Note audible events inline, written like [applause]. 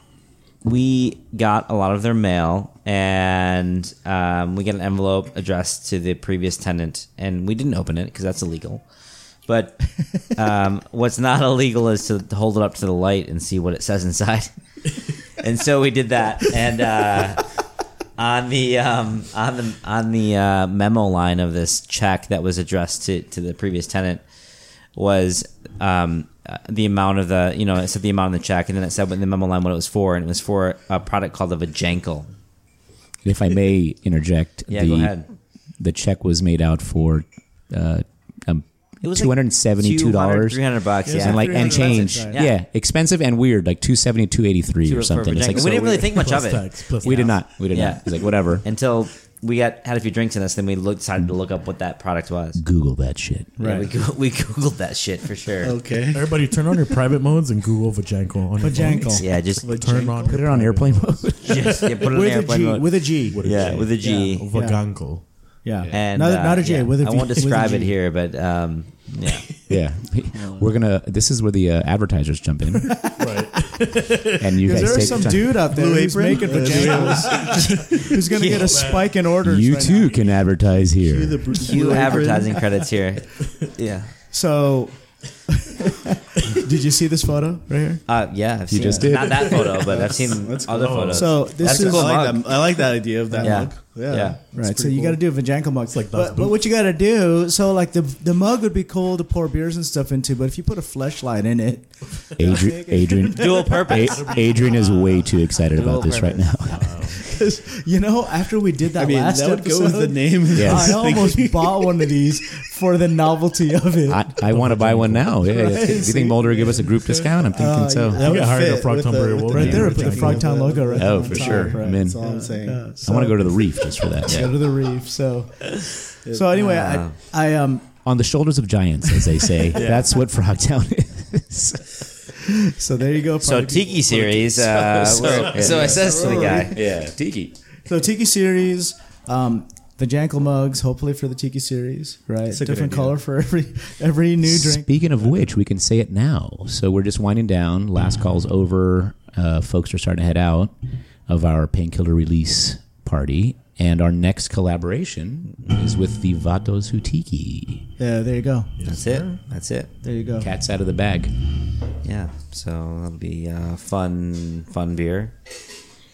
we got a lot of their mail, and um, we get an envelope addressed to the previous tenant, and we didn't open it because that's illegal. But [laughs] um, what's not illegal is to hold it up to the light and see what it says inside. [laughs] and so we did that, and uh, on the um, on the on the uh, memo line of this check that was addressed to to the previous tenant was um, uh, the amount of the you know it said the amount of the check, and then it said in the memo line what it was for, and it was for a product called the Vajankle. If I may interject, Yeah, the, go ahead. the check was made out for uh, um, It was two hundred and seventy-two dollars. three hundred bucks. Yeah, Yeah, and like and change, yeah. Yeah. expensive and weird, like two seventy, two eighty three For- or something. It's like we so didn't really weird. think much Plus of it tax, plus We did not. We did Yeah. not. It's like whatever. until we got had a few drinks in us. Then we looked, decided to look up what that product was. Google that shit. Yeah, we, go- [laughs] we googled that shit for sure. Okay. Everybody turn on your private modes and Google Vajanko on your Vajankle. phones. Yeah, just Turn on Put it on airplane mode. [laughs] just yeah, put it on with a airplane G. mode. With a G. yeah, with a G. Vaganko. Yeah. And not, uh, not a J. yeah, With a I V- won't with a describe it here, but um, yeah. [laughs] yeah, we're gonna. This is where the uh, advertisers jump in, Right. And you guys There's take some time. dude out there Blue who's Apron? making Uh, [laughs] who's going to get a spike in orders. You right too now. can advertise here. Cue the br- blue advertising credits here. [laughs] Yeah. So, [laughs] did you see this photo right here? Uh, yeah, I've seen just it. did. Not that photo, but I've seen That's other cool. photos. So this That's is a cool I like, mug. that, I like that idea of that Yeah. mug. Yeah. Yeah. Right, so you got to do a vajanko mug. like but, but what you got to do, so like the the mug would be cool to pour beers and stuff into, but if you put a fleshlight in it, [laughs] Adrian, Adrian, [laughs] Dual purpose. A- Adrian is way too excited Dual about this right now. [laughs] you know after we did that I mean, last that would episode, go with the name. Yes. I almost bought one of these for the novelty of it. I, I want to buy one now. Yeah, Right, do you think Mulder will give us a group discount? I'm thinking Uh, so. yeah. That would get hired fit at Frog with the- Brewery with World. the right there, name put the Vajanko. Frogtown logo right Oh, for sure. right? I'm in. That's all I'm saying. I want to go to the reef just for that. Go to the reef. So, so anyway, I, I um, On the shoulders of giants, as they say. [laughs] That's what Frogtown is. so there you go. So Tiki people. series. Uh, [laughs] So- so, so it says to the guy. yeah, Tiki. So Tiki series, um, the Jankle mugs, hopefully for the Tiki series, right? a good Different idea. color for every every new drink. Speaking of which, we can say it now. So we're just winding down. Last call's over. Uh, folks are starting to head out of our painkiller release party. And our next collaboration is with the Vatos Hutiki. Yeah, there you go. That's it. That's it. There you go. Cat's out of the bag. Yeah. So that'll be uh, fun, fun beer.